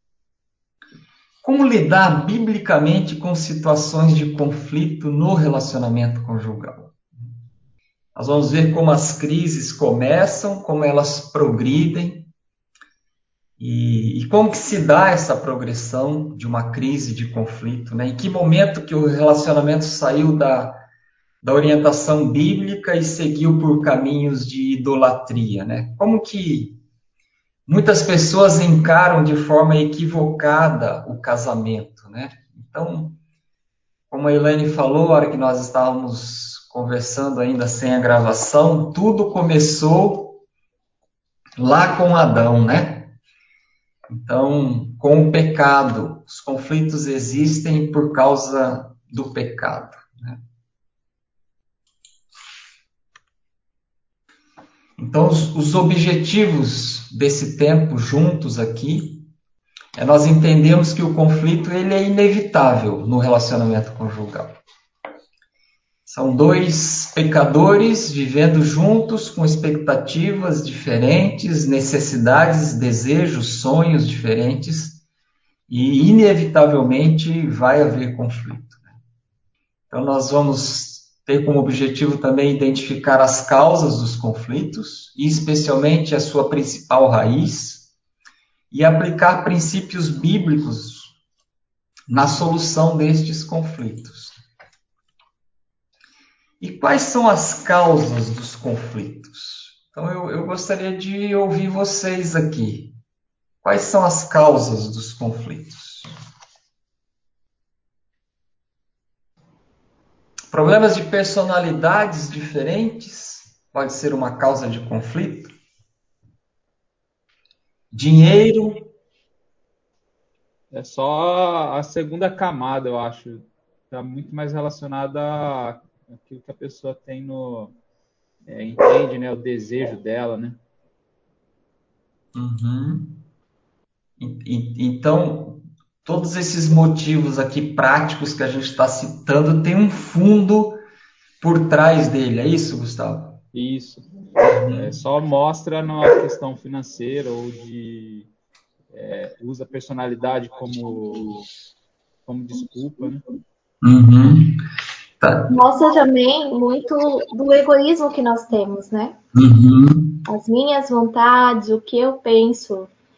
Como lidar biblicamente com situações de conflito no relacionamento conjugal? Nós vamos ver como as crises começam, como elas progridem e, e, como que se dá essa progressão de uma crise de conflito, né? Em que momento que o relacionamento saiu da, da orientação bíblica e seguiu por caminhos de idolatria, né? Como que muitas pessoas encaram de forma equivocada o casamento, né? Então, como a Elaine falou, a hora que nós estávamos conversando ainda sem a gravação, tudo começou lá com Adão, né? Então, com o pecado, os conflitos existem por causa do pecado. Né? Então, os, os objetivos desse tempo juntos aqui é nós entendemos que o conflito ele é inevitável no relacionamento conjugal. São dois pecadores vivendo juntos com expectativas diferentes, necessidades, desejos, sonhos diferentes e inevitavelmente vai haver conflito. Então nós vamos ter como objetivo também identificar as causas dos conflitos e especialmente a sua principal raiz e aplicar princípios bíblicos na solução destes conflitos. E quais são as causas dos conflitos? Então eu, eu gostaria de ouvir vocês aqui. Quais são as causas dos conflitos? Problemas de personalidades diferentes pode ser uma causa de conflito. Dinheiro. É só a segunda camada, eu acho. Está muito mais relacionada a aquilo que a pessoa tem no. É, entende, né? O desejo dela, né? Uhum. Então, todos esses motivos aqui práticos que a gente está citando tem um fundo por trás dele, é isso, Gustavo? Isso. Uhum. É, só mostra na questão financeira ou de é, usa a personalidade como, como desculpa, né? Uhum. Tá. Mostra também muito do egoísmo que nós temos, né? Uhum. As minhas vontades, o que eu penso